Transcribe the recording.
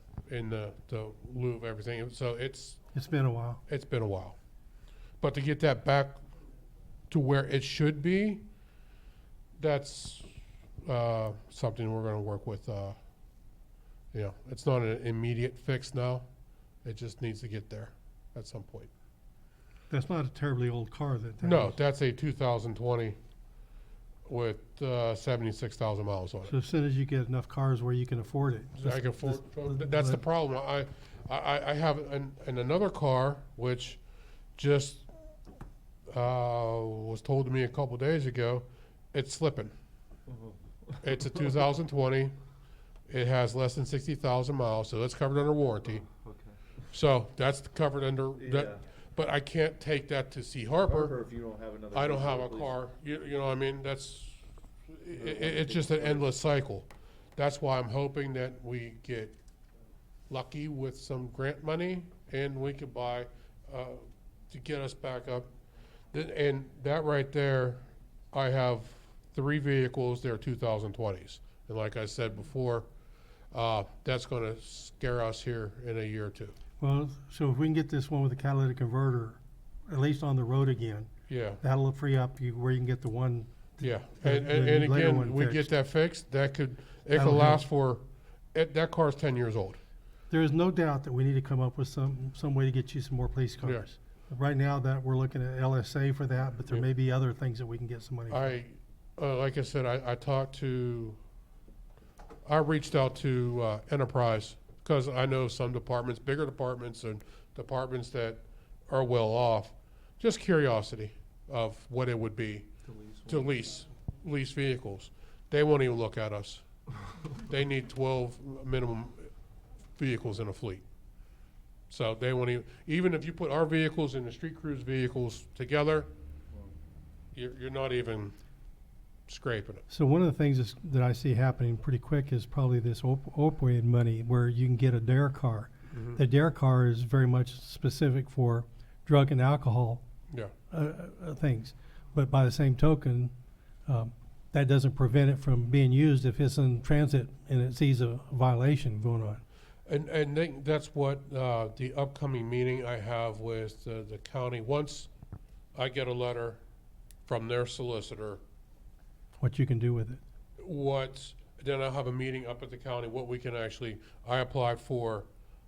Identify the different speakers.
Speaker 1: in the, the lieu of everything, so it's,
Speaker 2: It's been a while.
Speaker 1: it's been a while. But to get that back to where it should be, that's uh, something we're gonna work with, uh, you know, it's not an immediate fix now, it just needs to get there at some point.
Speaker 2: That's not a terribly old car that. that
Speaker 1: No,
Speaker 2: was.
Speaker 1: that's a two thousand twenty with uh, seventy-six thousand miles on it.
Speaker 2: So as soon as you get enough cars where you can afford it.
Speaker 1: I
Speaker 2: just-
Speaker 1: can afford,
Speaker 2: just
Speaker 1: so
Speaker 2: let-
Speaker 1: th- that's the
Speaker 2: let-
Speaker 1: problem. I, I- I, I have an, an another car, which just, uh, was told to me a couple days ago, it's slipping. It's a two thousand twenty, it has less than sixty thousand miles, so that's covered under warranty. So that's covered under,
Speaker 3: Yeah.
Speaker 1: that, but I can't take that to Sea Harbor.
Speaker 3: if you don't have another.
Speaker 1: I don't have a
Speaker 3: vehicle,
Speaker 1: car, you, you know, what I mean, that's, i- i- it's just an endless cycle. That's why I'm hoping that we get lucky with some grant money and we could buy, uh, to get us back up. Th- And that right there, I have three vehicles, they're two thousand twenties. And like I said before, uh, that's gonna scare us here in a year or two.
Speaker 2: Well, so if we can get this one with a catalytic converter, at least on the road again,
Speaker 1: Yeah,
Speaker 2: that'll free up you where you can get the one.
Speaker 1: Yeah,
Speaker 2: the-
Speaker 1: and, and,
Speaker 2: the
Speaker 1: and
Speaker 2: later one
Speaker 1: again, we get
Speaker 2: fixed.
Speaker 1: that fixed, that could, it could
Speaker 2: That'll
Speaker 1: last for, it, that car's ten years old.
Speaker 2: There is no doubt that we need to come up with some, some way to get you some more police
Speaker 1: Yeah.
Speaker 2: cars. Right now that, we're looking at LSA for that, but there
Speaker 1: Yeah.
Speaker 2: may be other things that we can get some money for.
Speaker 1: I, uh, like I said, I, I talked to, I reached out to, uh, Enterprise, cause I know some departments, bigger departments and departments that are well off, just curiosity of what it would be
Speaker 3: to lease
Speaker 1: to
Speaker 3: one.
Speaker 1: lease, lease vehicles. They won't even look at us. They need twelve minimum vehicles in a fleet. So they won't even, even if you put our vehicles and the street crews vehicles together, you're, you're not even scraping it.
Speaker 2: So one of the things that's- that I see happening pretty quick is probably this op- opioid money where you can get a DARE car.
Speaker 1: Mm-hmm.
Speaker 2: The DARE car is very much specific for drug and alcohol
Speaker 1: Yeah,
Speaker 2: uh, uh, things. But by the same token, um, that doesn't prevent it from being used if it's in transit and it sees a violation going on.
Speaker 1: and, and they- that's what, uh, the upcoming meeting I have with uh, the, the county, once I get a letter from their solicitor,
Speaker 2: What you can do with it.
Speaker 1: what, then I'll have a meeting up at the county, what we can actually, I applied for